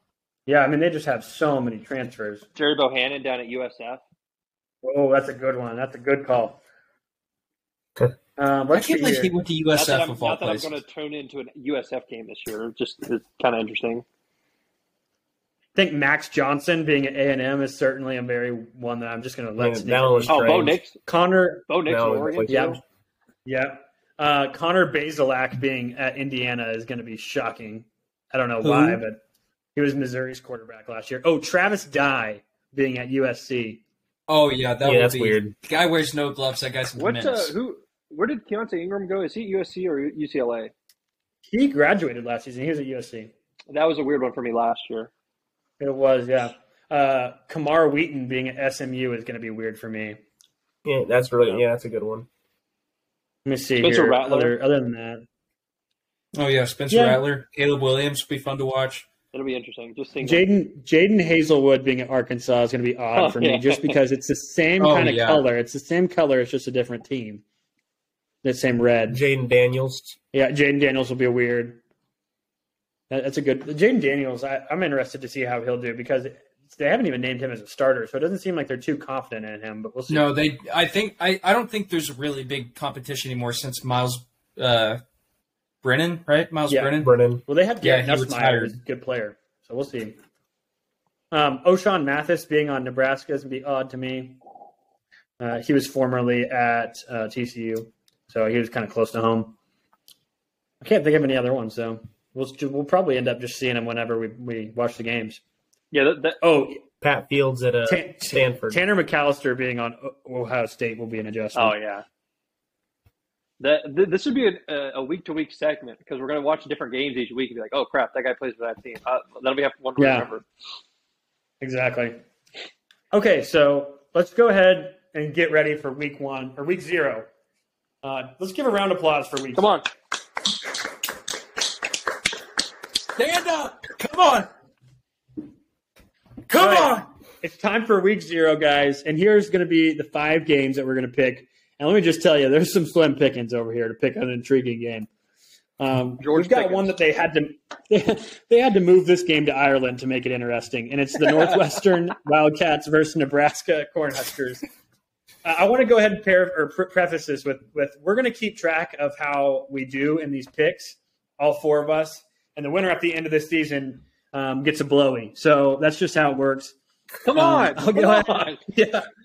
Yeah, I mean they just have so many transfers. Jerry Bohannon down at USF. Oh, that's a good one. That's a good call. Um, let's see here. Not that I'm- Not that I'm going to tune into an USF game this year. Just it's kind of interesting. I think Max Johnson being at A and M is certainly a very one that I'm just going to let. Yeah, sneak that in. was Oh, Bo strange. Nix? Connor, Bo Nix That in was Oregon, too? yeah, yeah. Uh, Connor Basilak being at Indiana is going to be shocking. I don't know Who? why, but he was Missouri's quarterback last year. Oh, Travis Dye being at USC. Oh yeah, that Yeah, would that's be weird. Guy wears no gloves. That guy's a What? Uh, menace. who? Where did Keontae Ingram go? Is he USC or UCLA? He graduated last season. He was at USC. That was a weird one for me last year. It was, yeah. Uh, Kamar Wheaton being at SMU is going to be weird for me. Yeah, that's really yeah, that's a good one. Let me see Spencer here. Rattler. Other, other than that, Oh yeah, Spencer Yeah. Rattler, Caleb Williams will be fun to watch. It'll be interesting. Just seeing Jaden Jaden Hazelwood being at Arkansas is going to be odd Oh, for me yeah. just because it's the same Oh, kind of yeah. color. It's the same color. It's just a different team. The same red. Jaden Daniels. Yeah, Jaden Daniels will be weird. That- That's a good Jaden Daniels. I, I'm interested to see how he'll do because they haven't even named him as a starter, so it doesn't seem like they're too confident in him. But we'll see. No, they. I think I. I don't think there's really big competition anymore since Miles uh, Brennan, right? Miles Yeah, Brennan. Brennan. Well, they have Yeah, Garrett he Nussmeyer, who's a retired. good player, so we'll see. Um, O'Shawn Mathis being on Nebraska is going to be odd to me. Uh, he was formerly at uh, TCU, so he was kind of close to home. I can't think of any other ones, so we'll we'll probably end up just seeing him whenever we, we watch the games. Yeah. That, oh, Pat Fields at uh, Tan- Stanford. Tanner McAllister being on O- Ohio State will be an adjustment. Oh yeah. That th- this would be an- a a week to week segment because we're going to watch different games each week and be like, oh crap, that guy plays for that team. Uh, that'll be one to Yeah. remember. Exactly. Okay, so let's go ahead and get ready for week one or week zero. Uh, let's give a round of applause for week. Come on. Stand up! Come on! Come on! It's time for week zero, guys. And here's going to be the five games that we're going to pick. And let me just tell you, there's some slim pickings over here to pick an intriguing game. Um, we've got one that they had to they, they had to move this game to Ireland to make it interesting, and it's the Northwestern Wildcats versus Nebraska Cornhuskers. Uh, I want to go ahead and pair, or pre- preface this with with we're going to keep track of how we do in these picks, all four of us, and the winner at the end of this season um, gets a blowy. So that's just how it works. Come on, come on. yeah,